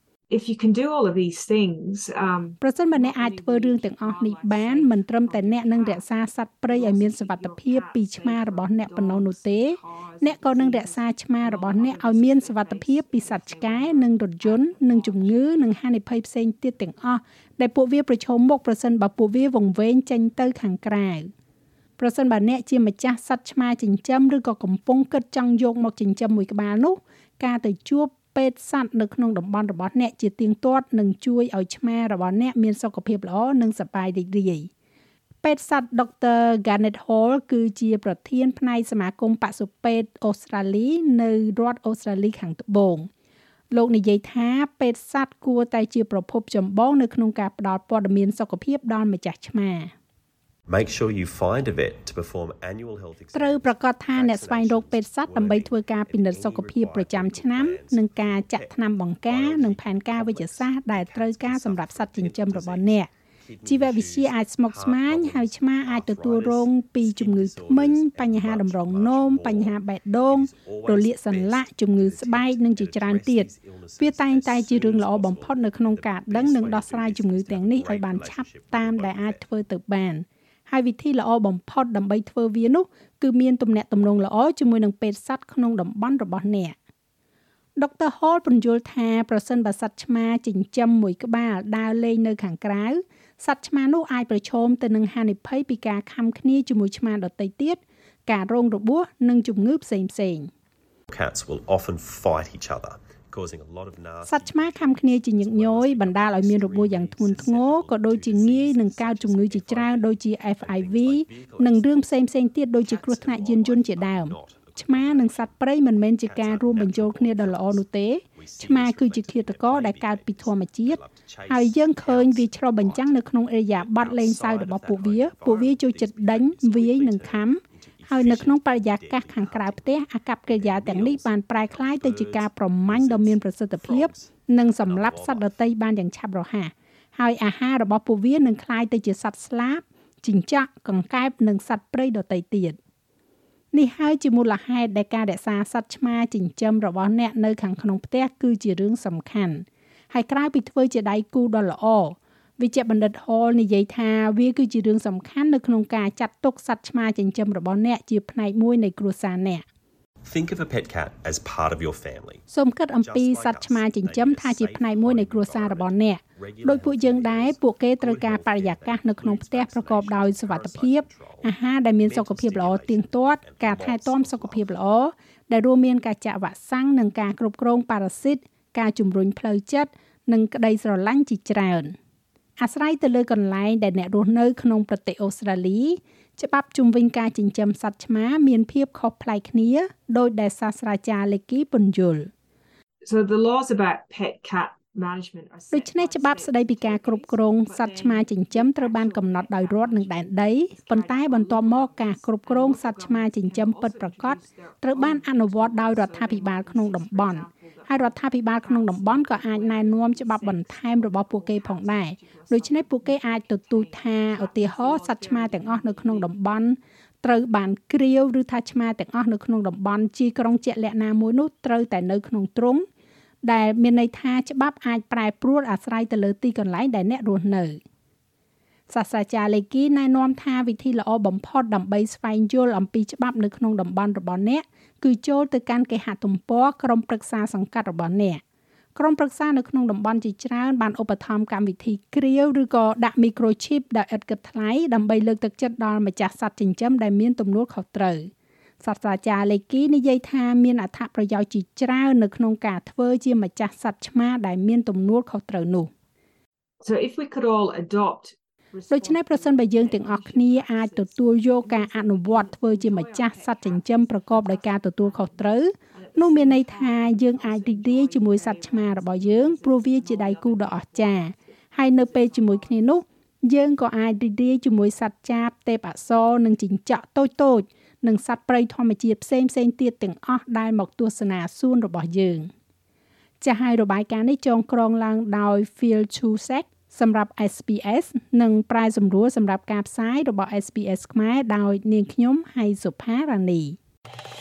if you can do all of these things um ប្រសិនបើអ្នកអាចធ្វើរឿងទាំងអស់នេះបានមិនត្រឹមតែអ្នកនឹងរក្សាសត្វព្រៃឲ្យមានសុវត្ថិភាពពីឆ្មារបស់អ្នកប៉ុណ្ណោះនោះទេអ្នកក៏នឹងរក្សាឆ្មារបស់អ្នកឲ្យមានសុវត្ថិភាពពីសត្វឆ្កែនិងរថយន្តនិងជំងឺនិងហានិភ័យផ្សេងទៀតទាំងអស់ដែលពួកវាប្រឈមមុខប្រសិនបើពួកវាវង្វេងចេញទៅខាងក្រៅប្រសិនបើអ្នកជាម្ចាស់សត្វឆ្មាចិញ្ចឹមឬក៏កំពុងគិតចង់យកមកចិញ្ចឹមមួយក្បាលនោះការទៅជួប ពេទ្យសត្វនៅក្នុងតំបន់របស់អ្នកជាទៀងទាត់នឹងជួយឲ្យឆ្មារបស់អ្នកមានសុខភាពល្អនិងសប្បាយរីករាយពេទ្យសត្វ Dr. Garnet Hall គឺជាប្រធានផ្នែកសមាគមបសុពេទ្យអូស្ត្រាលី នៅរដ្ឋអូស្ត្រាលីខាងត្បូងលោកនិយាយថាពេទ្យសត្វគួរតែជាប្រភពចម្បងនៅក្នុងការផ្តល់ព័ត៌មានសុខភាពដល់ម្ចាស់ឆ្មា Make sure you find a vet to perform annual health ត្រូវប្រកាសថាអ្នកស្វែងរកពេទ្យសត្វដើម្បីធ្វើការពិនិត្យសុខភាពប្រចាំឆ្នាំនិងការចាក់ថ្នាំបង្ការនិងផែនការវិទ្យាសាស្ត្រដែលត្រូវការសម្រាប់សត្វចិញ្ចឹមរបស់អ្នកជីវវិទ្យាអាចស្មុគស្មាញហើយឆ្មាអាចទទួលរងពីជំងឺធ្មេញបញ្ហាតម្រងនោមបញ្ហាបេះដូងរលាកសន្លាក់ជំងឺស្បែកនិងជាច្រើនទៀតវាតែងតែជារឿងល្អបំផុតនៅក្នុងការដឹងនិងដោះស្រាយជំងឺទាំងនេះឲ្យបានឆាប់តាមដែលអាចធ្វើទៅបាន។ ហើយវិធីល្អបំផុតដើម្បីធ្វើវានោះគឺមានទំនាក់ទំនងល្អជាមួយនឹងពេទ្យសត្វក្នុងតំបន់របស់អ្នកដុកទ័រ Hall ពន្យល់ថាប្រសិនបើសត្វឆ្មាចិញ្ចឹមមួយក្បាលដើរលេងនៅខាងក្រៅសត្វឆ្មានោះអាចប្រឈមទៅនឹងហានិភ័យពីការខំគ្នាជាមួយឆ្មាដទៃទៀតការរងរបួសនិងជំងឺផ្សេងៗ Cats will often fight each other causing a lot of nasty សត្វឆ្មាខំគ្នាជាញឹកញយបណ្ដាលឲ្យមានរបួសយ៉ាងធ្ងន់ធ្ងរក៏ដូចជាងាយនឹងកើតជំងឺជាច្រើនដូចជា FIV និងរឿងផ្សេងផ្សេងទៀតដូចជាគ្រោះថ្នាក់យានយន្តជាដើមឆ្មានិងសត្វព្រៃមិនមែនជាការរួមបញ្ចូលគ្នាដ៏ល្អនោះទេឆ្មាគឺជាឃាតករដែលកើតពីធម្មជាតិហើយយើងឃើញវាឆ្លុះបញ្ចាំងនៅក្នុងអេរយាប័តលេងសើចរបស់ពួកវាពួកវាចូលចិត្តដេញវាយនិងខំ ហើយនៅក្នុងបរិយាកាសខាងក្រៅផ្ទះអាកប្បកិរិយាទាំងនេះបានប្រែក្លាយទៅជាការប្រមាញ់ដ៏មានប្រសិទ្ធភាព និងសម្លាប់សត្វដទៃបានយ៉ាងឆាប់រហ័សហើយអាហាររបស់ពួកវានឹងក្លាយទៅជាសត្វស្លាបជីងចក់កង្កែបនិងសត្វព្រៃដទៃទៀតនេះហើយជាមូលហេតុដែលការរក្សាសត្វឆ្មាចិញ្ចឹមរបស់អ្នកនៅខាងក្នុងផ្ទះគឺជារឿងសំខាន់ហើយក្រៅពីធ្វើជាដៃគូដ៏ល្អ វិជ្ជបណ្ឌិត Hall និយាយថាវាគឺជារឿងសំខាន់នៅក្នុងការចាត់ទុកសត្វឆ្មាចិញ្ចឹមរបស់អ្នកជាផ្នែកមួយនៃគ្រួសារអ្នក Think of a pet cat as part of your family. សូមគិតអំពីសត្វឆ្មាចិញ្ចឹមថាជាផ្នែកមួយនៃគ្រួសាររបស់អ្នកដោយពួកយើងដែរពួកគេត្រូវការបរិយាកាសនៅក្នុងផ្ទះប្រកបដោយសុវត្ថិភាពអាហារដែលមានសុខភាពល្អទៀងទាត់ការថែទាំសុខភាពល្អដែលរួមមានការចាក់វ៉ាក់សាំងនិងការគ្រប់គ្រងប៉ារ៉ាស៊ីតការជំរុញផ្លូវចិត្តនិងក្តីស្រឡាញ់ជាច្រើន។ អាស្រ័យទៅលើកន្លែងដែលអ្នករស់នៅក្នុងប្រទេសអូស្ត្រាលីច្បាប់ជំវិញការចិញ្ចឹមសត្វឆ្មាមានភាពខុសប្លែកគ្នាដោយដែលសាស្ត្រាចារ្យលេគីពន្យល់ So the laws about pet cat management are ដូច្នេះច្បាប់ស្តីពីការគ្រប់គ្រងសត្វឆ្មាចិញ្ចឹមត្រូវបានកំណត់ដោយរដ្ឋនិងដែនដីប៉ុន្តែបន្ទាប់មកការគ្រប់គ្រងសត្វឆ្មាចិញ្ចឹមពិតប្រាកដត្រូវបានអនុវត្តដោយរដ្ឋាភិបាលក្នុងតំបន់ ហើយរដ្ឋាភិបាលក្នុងតំបន់ក៏អាចណែនាំច្បាប់បន្ថែមរបស់ពួកគេផងដែរដូច្នេះពួកគេអាចទទូចថាឧទាហរណ៍សត្វឆ្មាទាំងអស់នៅក្នុងតំបន់ត្រូវបានគ្រាវឬថាឆ្មាទាំងអស់នៅក្នុងតំបន់ជាក្រុងជាក់លាក់ណាមួយនោះត្រូវតែនៅក្នុងទ្រង់ដែលមានន័យថាច្បាប់អាចប្រែប្រួលអាស្រ័យទៅលើទីកន្លែងដែលអ្នករស់នៅ សាស្ត្រាចារ្យលេគីណែនាំថាវិធីល្អបំផុតដើម្បីស្វែងយល់អំពីច្បាប់នៅក្នុងតំបន់របស់អ្នកគឺចូលទៅកាន់គេហទំព័រក្រុមប្រឹក្សាសង្កាត់របស់អ្នកក្រុមប្រឹក្សានៅក្នុងតំបន់ជាច្រើនបានឧបត្ថម្ភកម្មវិធីគ្រាវឬក៏ដាក់ microchip ដែលឥតគិតថ្លៃដើម្បីលើកទឹកចិត្តដល់ម្ចាស់សត្វចិញ្ចឹមដែលមានទំនួលខុសត្រូវសាស្ត្រាចារ្យលេគីនិយាយថាមានអត្ថប្រយោជន៍ជាច្រើននៅក្នុងការធ្វើជាម្ចាស់សត្វឆ្មាដែលមានទំនួលខុសត្រូវនោះ So if we could all adopt ដូច្នេះប្រសិនបើយើងទាំងអស់គ្នាអាចទទួលយកការអនុវត្តធ្វើជាម្ចាស់សត្វចិញ្ចឹមប្រកបដោយការទទួលខុសត្រូវនោះមានន័យថាយើងអាចរីករាយជាមួយសត្វឆ្មារបស់យើងព្រោះវាជាដៃគូដ៏អស្ចារ្យហើយនៅពេលជាមួយគ្នានោះយើងក៏អាចរីករាយជាមួយសត្វចាបទេពអប្សរនិងចិញ្ចក់តូចតូចនិងសត្វព្រៃធម្មជាតិផ្សេងផ្សេងទៀតទាំងអស់ដែលមកទស្សនាសួនរបស់យើងចាស់ហើយរបាយការណ៍នេះចងក្រងឡើងដោយ Phil Chusek សម្រាប់ SPS និងប្រែសម្រួលសម្រាប់ការផ្សាយរបស់ SPS ខ្មែរដោយនាងខ្ញុំហៃសុផារ៉ានី